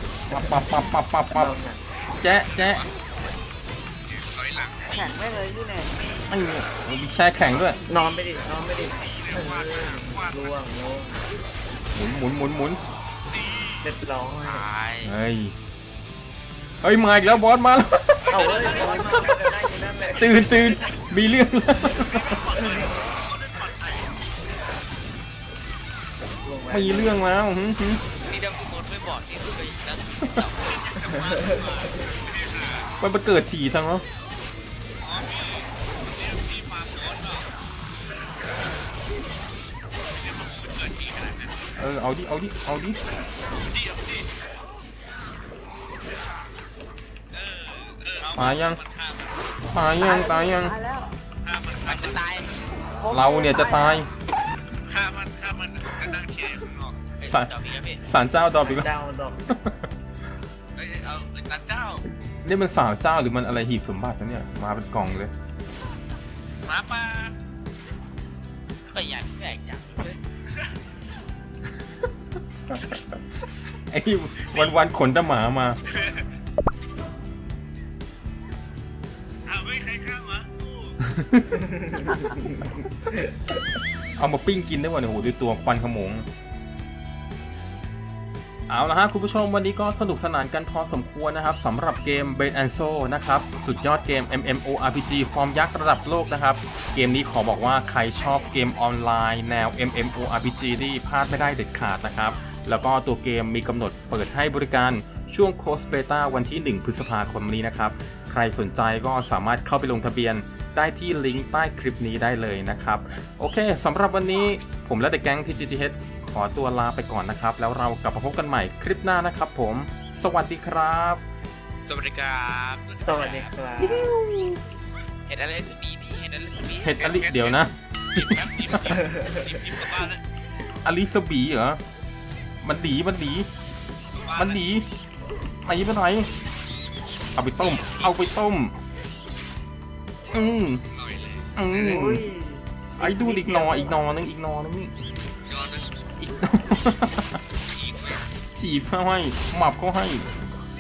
ปะปับปับปับปับปับปับลองน่ะแจ๊ะแจ๊ะลอยหลัง แข่งไม่เลยนี่แน่ไอ้เนี่ยมีแช่แข็งด้วยนอนไปดินอนไปดิเออล่วงล่วงหมุนหมุนหมุนหมุนเรียบร้อยตายเฮ้ยเฮ้ยมาอีกแล้วบอสมาแล้วเอาเว้ยนอนมาจะได้อยู่นั่นแหละตื่นตื่นมีเรื่องแล้วลงไปมีเรื่องแล้วหึหึนี่เดิมพี่บดไม่บอกนี่คือนะมันไปเกิดถี่จังเนาะ เออ เอาดิ เอาดิ เอาดิ ตายยัง ตายยัง ตายยัง ตายแล้วมันจะตายเราเนี่ยจะตาย ฆ่ามันฆ่ามันจะนั่งเชียร์ข้างนอกเฮ้ยสัตว์จอพี่ครับพี่สารเจ้าดอกอีกแล้ว ดาวดอก เอ้ยเอาไอ้ตันเจ้านี่มันสาวเจ้าหรือมันอะไรหีบสมบัตินะเนี่ย มาเป็นกล่องเลย หมาป่าก็ใหญ่แปลกจัง ไอ้วันวันๆขนแตะหมามาเอาไม่ใครฆ่าหมากูเอามาปิ้งกินได้วันยโอ้โหดูตัวควันขโมง เอาละฮะคุณผู้ชมวันนี้ก็สนุกสนานกันพอสมควรนะครับสำหรับเกม b a n s o นะครับ สุดยอดเกม MMORPG ฟอร์มยักษ์ระดับโลกนะครับ เกมนี้ขอบอกว่าใครชอบเกมออนไลน์ แนว MMORPG นี่พลาดไม่ได้เด็ดขาดนะครับ แล้วก็ตัวเกมมีกำหนดเปิดให้บริการช่วงโคสเบต้าวันที่ 1 พฤษภาคมนี้นะครับ ใครสนใจก็สามารถเข้าไปลงทะเบียนได้ที่ลิงก์ใต้คลิปนี้ได้เลยนะครับ โอเคสำหรับวันนี้ผมและเดอะแก๊งที่ GTH ขอตัวลาไปก่อนนะครับ แล้วเรากลับมาพบกันใหม่คลิปหน้านะครับผม สวัสดีครับ สวัสดีครับสวัสดีครับเห็นอะไรสุดดีดีเห็นอะไรสุดดีเห็ดอลิเดี๋ยวนะรีบแป๊บรีบรีบรีบรีบกลับบ้านแล้วอลิสบีเหรอ มันดีมันดีมันดีไหนไปไหนเอาไปต้ม เอาไปต้ม อืมอร่อยเลยอืมอุ้ยไอ้ดูอีกหนออีกหนอนึงอีกหนอนึงนี่นอนเลยอีกอีกเลยจีบเขาให้หมับเขาให้